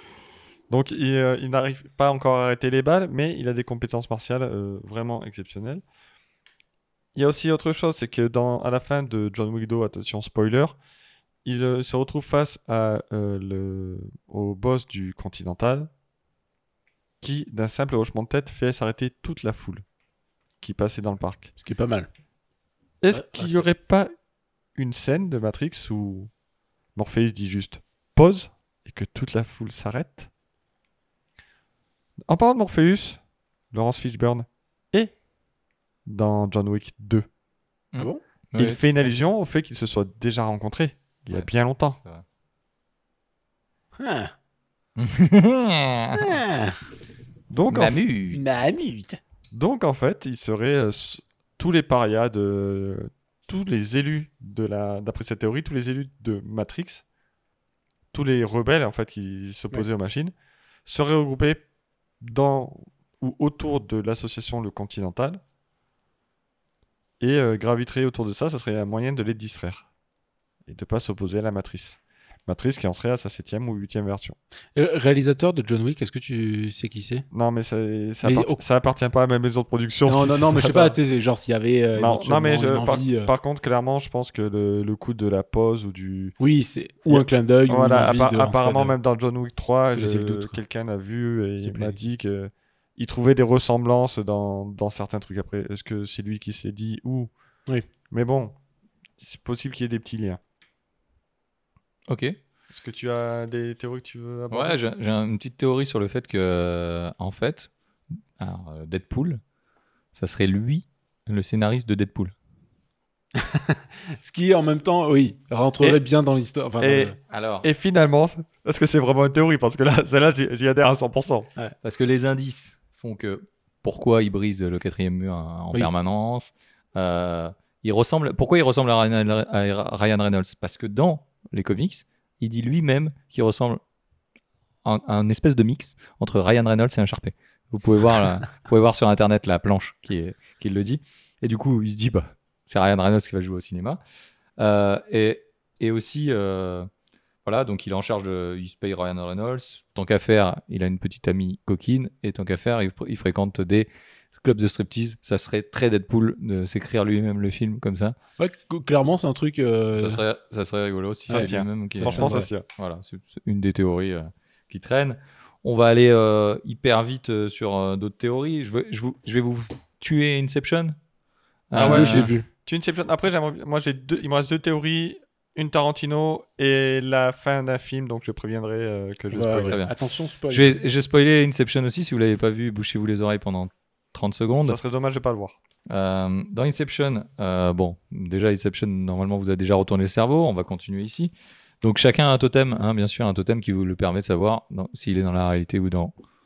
Donc il, euh, il n'arrive pas encore à arrêter les balles, mais il a des compétences martiales euh, vraiment exceptionnelles. Il y a aussi autre chose, c'est que dans, à la fin de John Wick 2, attention spoiler, il euh, se retrouve face à, euh, le, au boss du Continental, qui d'un simple hochement de tête fait s'arrêter toute la foule qui passait dans le parc. Ce qui est pas mal. Est-ce Ouais, qu'il n'y aurait pas une scène de Matrix où Morpheus dit juste pause et que toute la foule s'arrête En parlant de Morpheus, Laurence Fishburne est dans John Wick 2. Ah bon il fait une allusion au fait qu'ils se soient déjà rencontrés il y a Ouais. bien longtemps. Ah. une. Ah. Donc en, Mamute. Mamute. donc en fait, il serait euh, s- tous les parias de tous les élus de la d'après cette théorie, tous les élus de Matrix, tous les rebelles en fait qui s'opposaient aux machines seraient regroupés dans ou autour de l'association Le Continental et euh, graviteraient autour de ça, ça serait un moyen de les distraire et de pas s'opposer à la matrice. Matrix qui en serait à sa septième ou huitième version. Euh, réalisateur de John Wick, est-ce que tu sais qui c'est Non, mais ça, ça, Mais apparti- au- ça appartient pas à ma maison de production. Non, si non, c'est non, mais je ça sais pas, va. tu sais, genre s'il y avait. euh, Non, non, mais je- éventuellement une par, envie, euh, par contre, clairement, je pense que le, le coup de la pause ou du. Oui, c'est ou un clin d'œil Voilà, ou appa- une envie de- en tout cas, apparemment, de- même dans John Wick 3, de laisser le je- doute, quoi. quelqu'un l'a vu et S'il il plaît. m'a dit que il trouvait des ressemblances dans, dans certains trucs. Après, est-ce que c'est lui qui s'est dit ou Oui. Mais bon, c'est possible qu'il y ait des petits liens. Ok. Est-ce que tu as des théories que tu veux aborder Ouais, j'ai j'ai une petite théorie sur le fait que, euh, en fait, alors, euh, Deadpool, ça serait lui, le scénariste de Deadpool. Ce qui, en même temps, oui, rentrerait Et- bien dans l'histoire. enfin, dans et- le- Alors, Et finalement, c'est- est-ce que c'est vraiment une théorie Parce que là, celle-là, j'y j'y adhère à 100%. parce que les indices font que pourquoi il brise le quatrième mur en en Oui. permanence. euh, il ressemble. Pourquoi il ressemble à Ryan, à Ryan Reynolds Parce que dans les comics, il dit lui-même qu'il ressemble à à un espèce de mix entre Ryan Reynolds et un Sharpay. Vous pouvez voir, la- vous pouvez voir sur internet la planche qui, est- qui le dit. Et du coup, il se dit, bah, c'est Ryan Reynolds qui va jouer au cinéma. Euh, et, et aussi, euh, voilà, donc il est en charge, de, il se paye Ryan Reynolds. Tant qu'à faire, il a une petite amie coquine. Et tant qu'à faire, il, fr- il fréquente des clubs de striptease. Ça serait très Deadpool de s'écrire lui-même le film comme ça. Ouais, cl- clairement, c'est un truc. euh, Ça, serait, ça serait rigolo si Ah, Ça se c'est tient. lui-même qui Franchement, Ouais. ça s'y a. voilà, c'est c'est une des théories euh, qui traîne. On va aller euh, hyper vite euh, sur euh, d'autres théories. Je, veux- je, vous- je vais vous tuer Inception. Ah je ouais, l'ai- Euh, je l'ai vu. Tu une exception. Après, j'aimerais bien- moi, j'ai deux... il me reste deux théories une Tarantino et la fin d'un film, donc je préviendrai euh, que je Ouais, spoil. ouais. très bien. Attention, spoil. Je vais, je vais spoiler Inception aussi. Si vous l'avez pas vu, bouchez-vous les oreilles pendant 30 secondes. Ça serait dommage de pas le voir. Euh, dans Inception, euh, bon, déjà Inception, normalement, vous a déjà retourné le cerveau. On va continuer ici. Donc chacun a un totem, hein, bien sûr, un totem qui vous le permet de savoir dans- s'il est dans la réalité ou dans